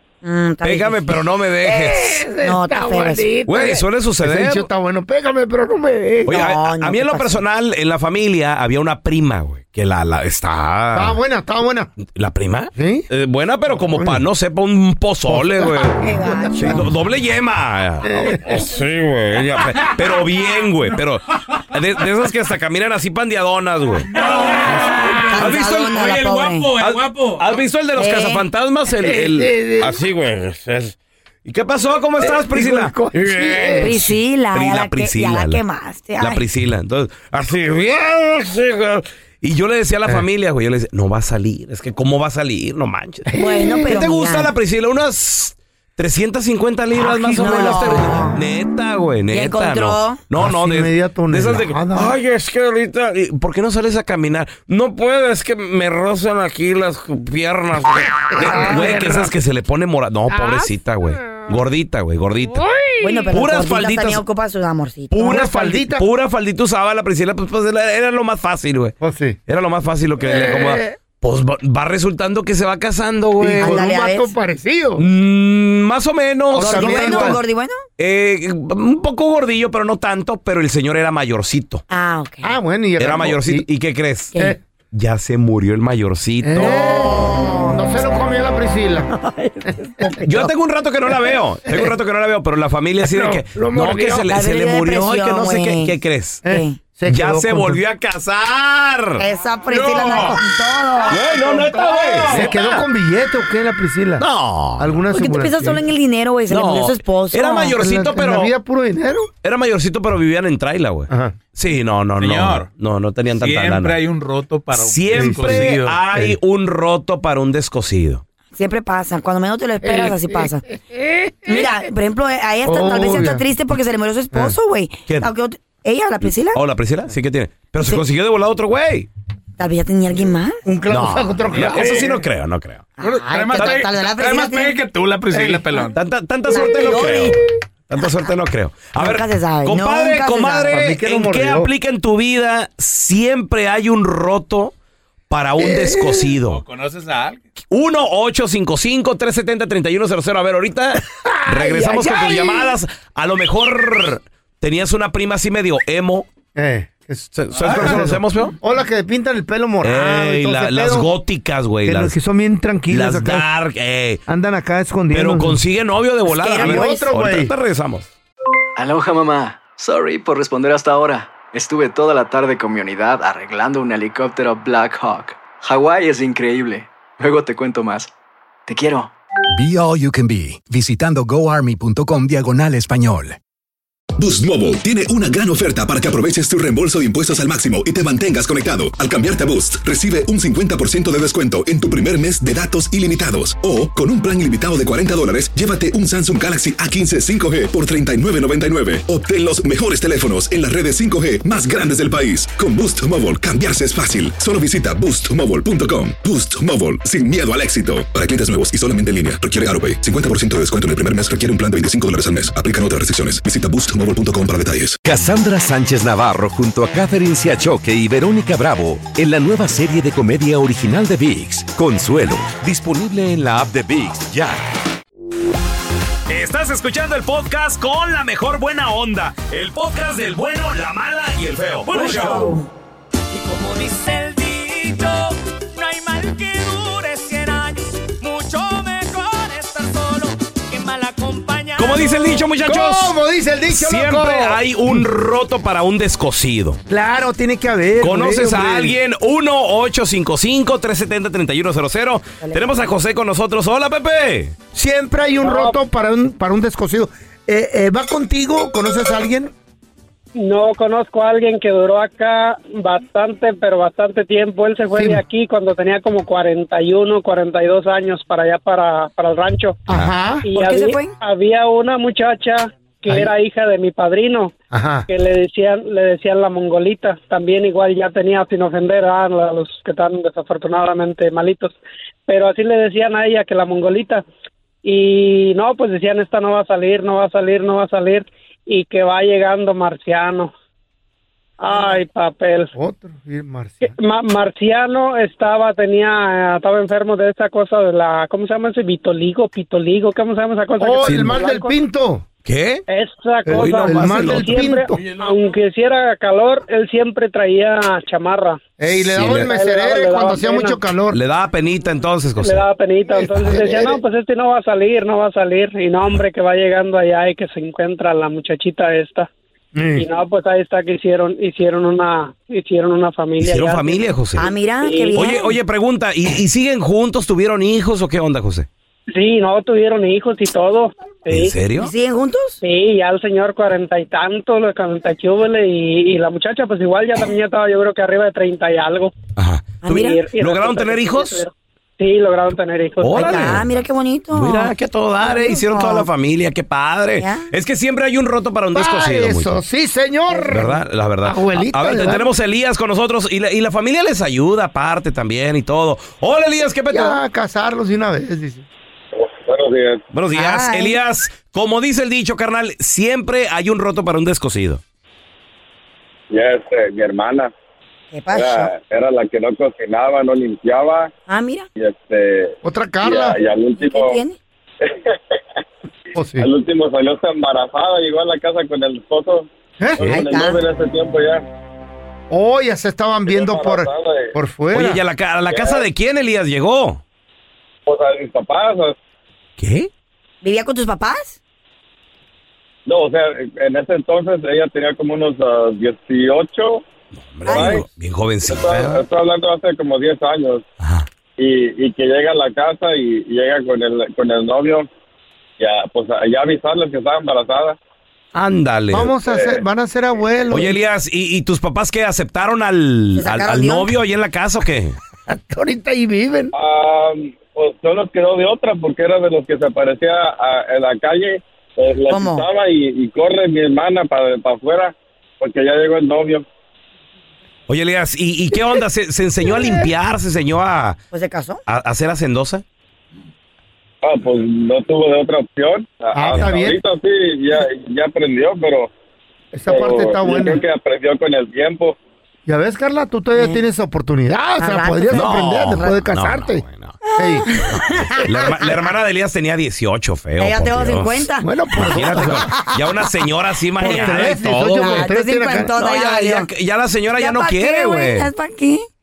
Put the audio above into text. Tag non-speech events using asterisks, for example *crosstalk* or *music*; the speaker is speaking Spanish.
Mm, está Pégame, difícil. pero no me dejes. No, está feo eso. Güey, suele Ese suceder. dicho está bueno. Pégame, pero no me dejes. Oye, No, a, a no, mí en ¿qué lo pasó? personal, en la familia, había una prima, güey, que la, la está... Estaba buena, estaba buena. ¿La prima? Ah. Sí. Eh, buena, pero como Buena. para, no sé, pa' un pozole, Pues, güey. *laughs* Qué gacho. Sí, do- doble yema. Eh, Sí, güey. ella- pe- Pero bien, güey. Pero de, de esas que hasta caminan así pandeadonas, güey. ¿Has visto el, Cansadona la pobre. ¿Has- ¿Has visto el de los Eh. cazafantasmas? El, el- así, güey. es- ¿Y qué pasó? ¿Cómo estás, Priscila? Bien. Priscila, Pri- ya la la, que, ya Eh, Priscila, la la- quemaste. La ay. Priscila. Entonces, así, bien, así, güey. Y yo le decía a la familia, güey, yo le decía, no va a salir, es que cómo va a salir, no manches. *laughs* Bueno, pero ¿Qué te mira. gusta la Priscila? Unas 350 libras más o no. menos. te- Neta, güey, neta. encontró? No, no, no. Casi De, media de esas de que, tonelada. Ay, es que ahorita. ¿y ¿Por qué no sales a caminar? No puedo, es que me rozan aquí las piernas. güey. Güey, que esas que se le pone morada. No, Ah. pobrecita, güey. Gordita, güey, gordita. Bueno, pero Puras Puras falditas. también ocupa su amorcito. Pura Pura faldita. faldita. Pura faldita usaba la Priscila. Pues, pues, era era lo más fácil, güey. Pues sí. Eh. Era lo más fácil lo que le acomoda. Pues va, va resultando que se va casando, güey. Y con un Ándale, a vato ver. parecido. Mm, más o menos. ¿Gordi también, bueno? pues. ¿Gordi bueno? Eh, un poco gordillo, pero no tanto, pero el señor era mayorcito. Ah, ok. Ah, bueno. Y Era mayorcito. ¿Y, qué crees? ¿Qué? Eh. Ya se murió el mayorcito. No. No se lo comió la Priscila. Yo tengo un rato que no la *laughs* veo. Tengo un rato que no la veo, pero la familia así de No, que. lo No, mordió. que se le, La se le depresión, murió y que no sé qué. güey. ¿Qué crees? Eh, Se ya quedó se con- volvió a casar. Esa Priscila No. anda con todo. Güey, no, neta, güey. ¿Se quedó con billete o qué la Priscila? No. ¿Alguna ¿Por qué tú piensas solo en el dinero, güey? Se le No, murió su esposo. era mayor- En la- Mayorcito, en pero- la vida puro dinero? Era mayorcito, pero vivían en traila, güey. Ajá. Sí, no, no, Señor, no. No, no tenían tanta Siempre lana. hay un roto para un Siempre descosido. hay un roto para un descosido. Siempre pasa. Cuando menos te lo esperas, así pasa. Mira, por ejemplo, eh, a ella está- tal vez Obvio. está triste porque se le murió su esposo, güey. Eh. ¿Quién? Aunque otro- ¿Ella, la Priscila? Hola, Oh, Priscila, sí que tiene. Pero se Sí. consiguió de volar otro güey. Tal vez ya tenía alguien más. Un clavo No, saca otro clavo. eso sí no creo, no creo. Trae más tal- pegue- tal vez la trae más Priscila pegue que tú, la Priscila, pelón. Tanta, tanta suerte no creo. Tanta suerte no creo. A Nunca ver, se sabe, compadre, nunca se sabe. comadre, Para mí que lo ¿en qué mordió. aplica en tu vida siempre hay un roto para un descosido? ¿O conoces a alguien? 1-855-370-3100. A ver, *laughs* ahorita regresamos Ay, con ay, tus ay. llamadas. A lo mejor tenías una prima así medio emo. Eh, ¿Sabes cuáles son los emos, feo? o la que le pintan el pelo morado. Ey, y todo la- ese las pedo, góticas, güey. Que, no- Las, que son bien tranquilas. las acá. dark, ey. Andan acá escondidos. Pero consigue novio de volada. que A eran ver, buenos. ahorita- güey. ahorita regresamos. Aloha mamá, sorry por responder hasta ahora. Estuve toda la tarde con mi unidad arreglando un helicóptero Black Hawk. Hawái es increíble. Luego te cuento más. Te quiero. Be All You Can Be, visitando goarmy.com diagonal español. Boost Mobile tiene una gran oferta para que aproveches tu reembolso de impuestos al máximo y te mantengas conectado. Al cambiarte a Boost, recibe un 50% de descuento en tu primer mes de datos ilimitados. O, con un plan ilimitado de 40 dólares, llévate un Samsung Galaxy A15 5G por $39.99. Obtén los mejores teléfonos en las redes 5G más grandes del país. Con Boost Mobile, cambiarse es fácil. Solo visita boostmobile.com. Boost Mobile, sin miedo al éxito. Para clientes nuevos y solamente en línea, requiere AroPay. 50% de descuento en el primer mes requiere un plan de 25 dólares al mes. Aplican otras restricciones. Visita boostmobile.com para detalles. Cassandra Sánchez Navarro junto a Catherine Siachoque y Verónica Bravo en la nueva serie de comedia original de VIX, Consuelo, disponible en la app de VIX ya. Estás escuchando el podcast con la mejor buena onda. El podcast del bueno, la mala y el feo. Bueno, show. Como dice el dicho, no hay mal que dure 100 años. Mucho mejor estar solo que mal acompañado. Como dice el dicho, muchachos. ¿Cómo dice el dicho, Siempre loco? hay un roto para un descosido. Claro, tiene que haber. ¿Conoces hombre, a hombre. alguien? 1-855-370-3100. Tenemos a José con nosotros. Hola, Pepe. Siempre hay un roto para un, para un descosido. Eh, eh, ¿Va contigo? ¿Conoces a alguien? No conozco a alguien que duró acá bastante, pero bastante tiempo. Él se fue Sí. de aquí cuando tenía como 41, 42 años para allá, para, para el rancho. Ajá. Y ¿Por qué había, se fue? había una muchacha que Ahí. era hija de mi padrino, Ajá. que le decían le decían la mongolita. También igual ya tenía, sin ofender a la- los que están desafortunadamente malitos, pero así le decían a ella que la mongolita. Y no, pues decían, esta no va a salir, no va a salir, no va a salir, y que va llegando Marciano. Ay, papel. Otro, y Marcial. Ma- Marciano estaba tenía eh, estaba enfermo de esa cosa de la ¿cómo se llama ese vitoligo, pitoligo? ¿Cómo se llama esa cosa? Oh, que- el mal del blanco? pinto. ¿Qué? Esa El- cosa, el él mal del siempre, pinto. aunque hiciera calor, él siempre traía chamarra. Ey, le Sí, le- daba el Le daba- le meserere daba cuando hacía pena. mucho calor. Le daba penita entonces, Le José. daba penita, entonces decía, no, pues este no va a salir, no va a salir. Y no, hombre, que va llegando allá y que se encuentra la muchachita esta. Y Sí. no, pues ahí está que hicieron, hicieron una, hicieron una familia. Hicieron ya. familia, José. Ah, mira, Sí. qué bien. Oye, oye, pregunta. ¿y, y siguen juntos? ¿Tuvieron hijos o qué onda, José? Sí, no, tuvieron hijos y todo. Sí. ¿En serio? ¿Siguen juntos? Sí, ya el señor cuarenta y tanto, los cuarenta y chúbele, y, y la muchacha pues igual ya también ya estaba yo creo que arriba de treinta y algo. Ajá. Ah, ¿Tuvi- mira. Y- y ¿Lograron resulta tener que sí hijos? tuvieron. Sí, lograron tener hijos. Órale. Ah, mira qué bonito. Mira, que a todo Ah, dar, eh, Hicieron toda la familia, qué padre. Ya. Es que siempre hay un roto para un Ah, descosido. eso, mucho. sí, señor. ¿Verdad? La verdad. Abuelita, a ver, te- ¿verdad? tenemos a Elías con nosotros y la, y la familia les ayuda aparte también y todo. Hola, Elías, ¿qué peto? Ya, casarlos de una vez, dice. Buenos días. Buenos días, Ay. Elías. Como dice el dicho, carnal, siempre hay un roto para un descosido. Ya este, mi hermana ¿Qué pasó? era, era la que no cocinaba, no limpiaba Ah, mira. y este Otra y, Carla. a- y al ¿Qué último *laughs* tiene? Oh, sí. al último salió hasta embarazada, llegó a la casa con el esposo, ¿Eh? con Ahí el está. novio en ese tiempo ya. Oh, ya se estaban viendo por, embarazada, eh. por fuera. Oye, ¿y a la, ca- a la casa de quién, Elías, llegó? O sea, mis papás, o- ¿Qué? ¿Vivía con tus papás? no, o sea, en ese entonces ella tenía como unos ah, 18, Hombre, Ay. bien, bien estoy, jovencita. estoy hablando hace como 10 años. Ajá. y, y que llega a la casa y, y llega con el con el novio ya pues a- ya avisarles que estaba embarazada Ándale. Vamos a ser, van a ser abuelos. Oye, Elías, ¿y, y tus papás qué? ¿Aceptaron al, ¿Te al, sacaron al de onda? novio ahí en la casa o qué? *laughs* ahorita ahí viven. Ah, pues no nos quedó de otra porque era de los que se aparecía a- en la calle pues la ¿Cómo? quitaba y, y corre mi hermana para afuera porque ya llegó el novio Oye, Elías, ¿y, y qué onda? ¿Se, se enseñó a limpiar? ¿Se enseñó a, Pues se casó. a, a ser hacendosa? ah pues no tuvo de otra opción A- Ah, está hasta bien. ahorita sí ya ya aprendió pero Esa pero parte está yo buena. creo que aprendió con el tiempo Ya ves, Carla, tú todavía Eh. tienes oportunidad. O Al sea, rato, podrías Feo. aprender después de no, casarte. no, no. Ey, La, herma- la hermana de Elías tenía 18, feo. Ella por tengo Dios. 50. Bueno, pues. *laughs* Imagínate, con- ya una señora así mañana y tres, todo. dieciocho, güey. por Ah, tú tres tiene acá. cincuentona, No, ya, ya, valió. ya la señora ya, no pa' qué, Ah, quiere, güey. ¿Es para qué?